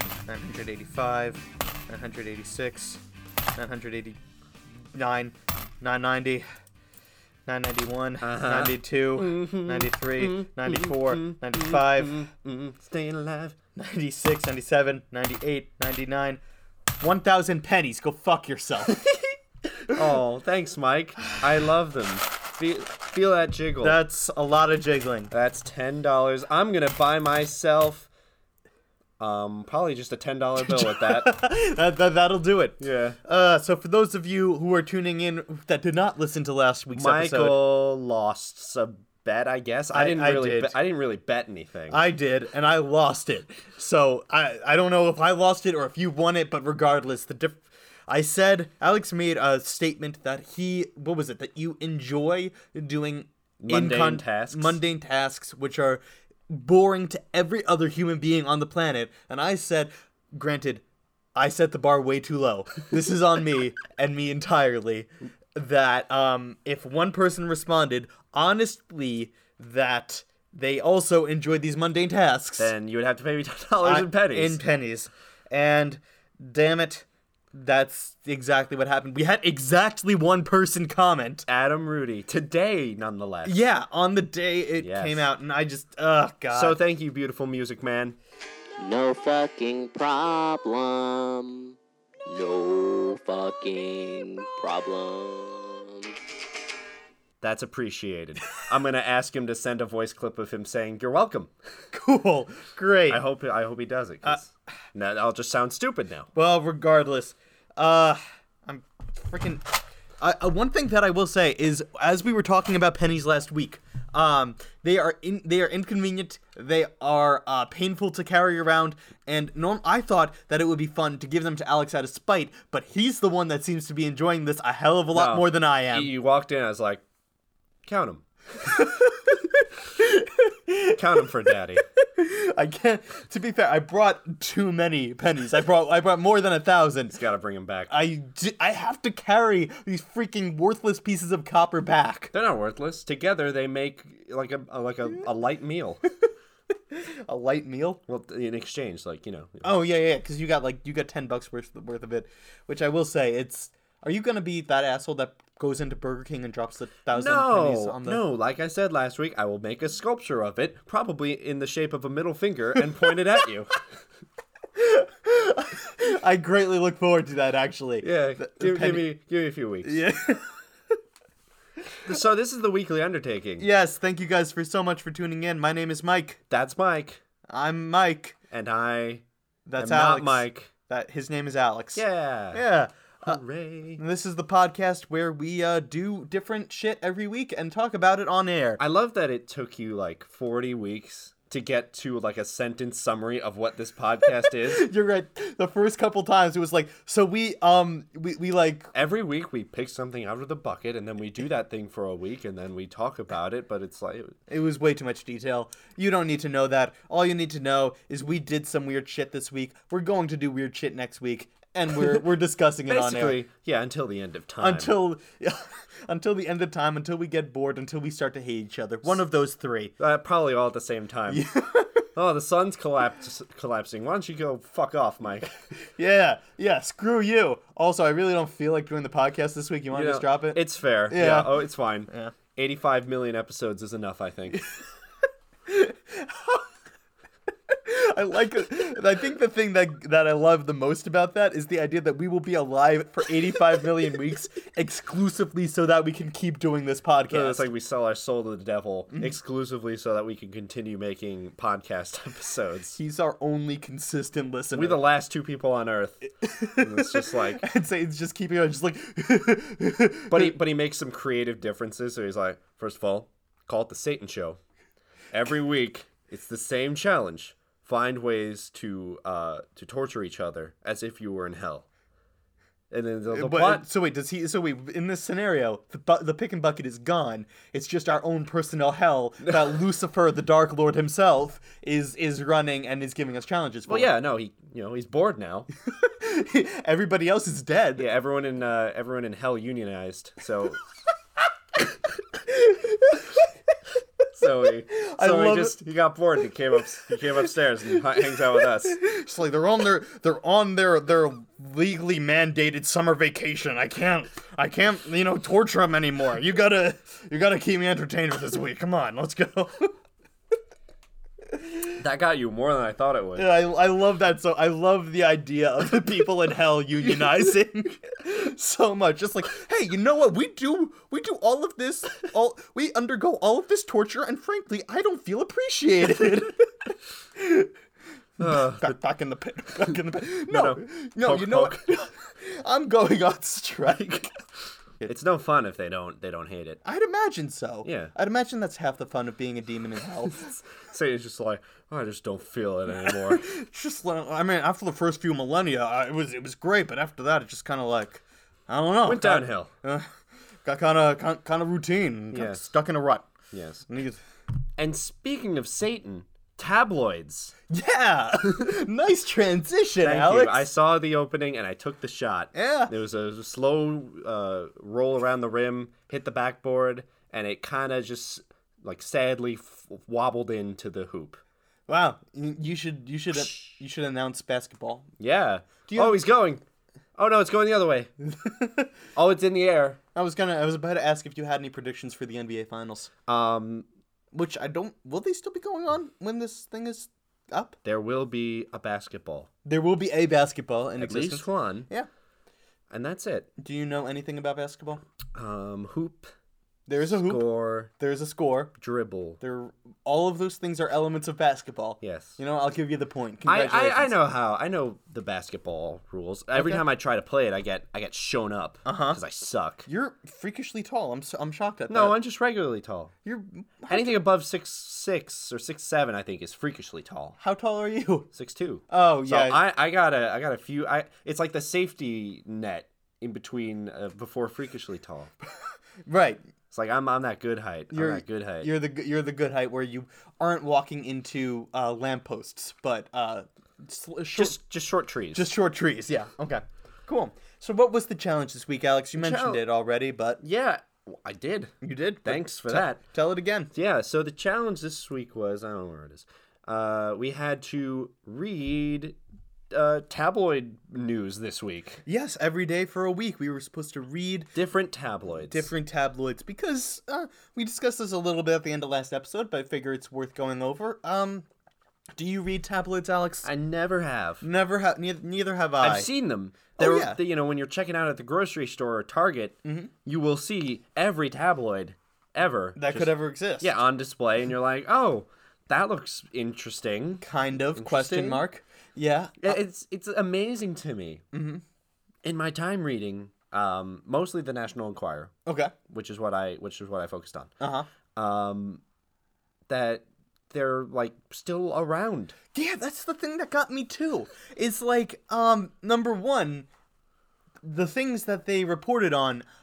985, 986, 989, 990, 991, Uh-huh. 92, Mm-hmm. 93, 94, 95, Mm, staying alive. 96, 97, 98, 99, 1,000 pennies. Go fuck yourself. Oh, thanks, Mike. I love them. Feel, feel that jiggle. That's a lot of jiggling. That's ten dollars. I'm gonna buy myself, um, probably just a ten dollar bill with that. That, that, that'll do it. yeah. Uh, so for those of you who are tuning in that did not listen to last week's episode, Michael lost a bet, I guess. I, I- didn't I really. did. bet I didn't really bet anything. I did, and I lost it. So I I don't know if I lost it or if you won it, but regardless, the diff- I said Alex made a statement that he what was it that you enjoy doing Mundane tasks. mundane tasks, which are boring to every other human being on the planet, and I said, granted, I set the bar way too low. This is on me and me entirely. That um, if one person responded honestly that they also enjoyed these mundane tasks, then you would have to pay me ten dollars in pennies. in pennies, and damn it, that's exactly what happened. We had exactly one person comment. Adam Rudy today, nonetheless. Yeah, on the day it Yes. came out, and I just, oh god. So thank you, beautiful music man. No fucking problem. No fucking problem. That's appreciated. I'm gonna ask him to send a voice clip of him saying "You're welcome." cool, great. I hope I hope he does it. Uh, 'cause now I'll just sound stupid now. Well, regardless, uh, I'm freaking. I uh, one thing that I will say is, as we were talking about pennies last week, um, they are in they are inconvenient. They are uh, painful to carry around, and norm. I thought that it would be fun to give them to Alex out of spite, but he's the one that seems to be enjoying this a hell of a lot No. more than I am. You walked in, I was like, count him. count him for daddy. I can't. To be fair, I brought too many pennies. I brought I brought more than a thousand. Gotta bring him back. I, d- I have to carry these freaking worthless pieces of copper back. They're not worthless. Together, they make like a a- like a, a light meal. a light meal. Well, in exchange, like you know, Oh yeah, yeah, because you got like you got ten bucks worth worth of it, which I will say it's. Are you gonna be that asshole that goes into Burger King and drops the thousand pennies No, on the? no. Like I said last week, I will make a sculpture of it, probably in the shape of a middle finger, and point it at you. I greatly look forward to that actually. Yeah, The- the give, give penny- me give me a few weeks. Yeah. So this is the weekly undertaking. yes, thank you guys for so much for tuning in. My name is Mike. That's Mike, I'm Mike. and I That's am Alex. not Mike. That his name is Alex. Yeah. Yeah. Hooray. And this is the podcast where we uh, do different shit every week and talk about it on air. I love that it took you like 40 weeks to get to like a sentence summary of what this podcast is. You're right. The first couple times it was like, so we um we, we like Every week we pick something out of the bucket and then we do that thing for a week and then we talk about it, but it's like It was way too much detail. You don't need to know that. All you need to know is we did some weird shit this week. We're going to do weird shit next week, and we're we're discussing it on air basically, yeah, until the end of time. until until the end of time, until we get bored, until we start to hate each other. One of those three. uh, probably all at the same time. oh, the sun's collapse- collapsing. Why don't you go fuck off, Mike? Yeah, yeah. Screw you. Also, I really don't feel like doing the podcast this week. You want to You know, just drop it? It's fair. Yeah. Yeah. Oh, it's fine. Yeah. 85 million episodes is enough, I think. I like it. And I think the thing that that I love the most about that is the idea that we will be alive for 85 million weeks exclusively so that we can keep doing this podcast. So it's like we sell our soul to the devil exclusively so that we can continue making podcast episodes. He's our only consistent listener. We're the last two people on Earth. And it's just like, I'd say it's just keeping on, just like. but he but he makes some creative differences. So he's like, first of all, call it the Satan Show. Every week, it's the same challenge: find ways to uh, to torture each other as if you were in hell. And then the, the But, plot so wait, does he? So wait, in this scenario, the bu- the pick and bucket is gone. It's just our own personal hell that Lucifer, the Dark Lord himself, is is running and is giving us challenges for. Well, yeah, no, he you know he's bored now. everybody else is dead. Yeah, everyone in uh, everyone in hell unionized. So So he, I so he love just he got bored. And he came up. He came upstairs and h- hangs out with us. It's like they're on their they're on their their legally mandated summer vacation. I can't I can't you know torture them anymore. You gotta you gotta keep me entertained for this week. Come on, let's go. That got you more than I thought it would. I I love that so I love the idea of the people in hell unionizing so much. Just like hey, you know what we do we do all of this all we undergo all of this torture and frankly I don't feel appreciated. Ugh. back, back in the pit. Back in the pit. No, no. no, Poke, you know what? I'm going on strike. it's no fun if they don't they don't hate it. I'd imagine so. Yeah. I'd imagine that's half the fun of being a demon in hell. Satan's just like "Oh, I just don't feel it anymore. It's just like I mean, after the first few millennia, I, it was it was great, but after that, it just kind of like I don't know. Went got- downhill. Uh, got kind of kind of routine. Got Yeah. Stuck in a rut. Yes. And he's- And speaking of Satan, tabloids. Yeah. nice transition, Thank Alex. you. I saw the opening and I took the shot. Yeah. There was a slow uh, roll around the rim, hit the backboard, and it kind of just like sadly f- wobbled into the hoop. Wow. You you should you should you should announce basketball. Yeah. you- oh, he's going. Oh no, it's going the other way. oh, it's in the air. I was gonna. I was about to ask if you had any predictions for the NBA Finals, Um, which I don't. Will they still be going on when this thing is up? there will be a basketball, There will be a basketball in at existence. least one, Yeah. and that's it. Do you know anything about basketball? Um, hoop, There is a hoop. score, There is a score. dribble. There. All of those things are elements of basketball. Yes. You know, I'll give you the point. I, Congratulations. I, I know how I know the basketball rules. Every time I try to play it, I get I get shown up because I suck. You're freakishly tall. I'm so, I'm shocked at that. Uh-huh. No, I'm just regularly tall. You're. Anything above six six or six seven, I think, is freakishly tall. How tall are you? Six two. Oh So yeah. I, I got a I got a few. I it's like the safety net in between uh, before freakishly tall. right. It's like I'm I'm that good height. I'm You're- that good height. You're the g- you're the good height where you aren't walking into uh, lampposts, but uh, sl- short, Just just short trees. Just short trees, yeah. Okay. Cool. So what was the challenge this week, Alex? You mentioned chal- it already, but yeah. I did. you did. Thanks for that. Tell it again. Yeah, so the challenge this week was I don't know where it is. Uh, we had to read uh, tabloid news this week. Yes, every day for a week we were supposed to read Different tabloids. different tabloids because uh, we discussed this a little bit at the end of last episode, but I figure it's worth going over. Um do you read tabloids, Alex? I never have. never have neither, neither have I. I've seen them. Oh, They're, yeah. Mm-hmm. they- you know, when you're checking out at the grocery store or Target, you will see every tabloid ever. that could ever exist. Yeah, on display, and you're like, oh, that looks interesting. Kind of question Interesting. mark. Yeah. Yeah, it's it's amazing to me. Mm-hmm. In my time reading, um, mostly the National Enquirer, Okay. which is what I which is what I focused on. Uh-huh. um, that they're like still around. Yeah, that's the thing that got me too. Is like, um, number one, the things that they reported on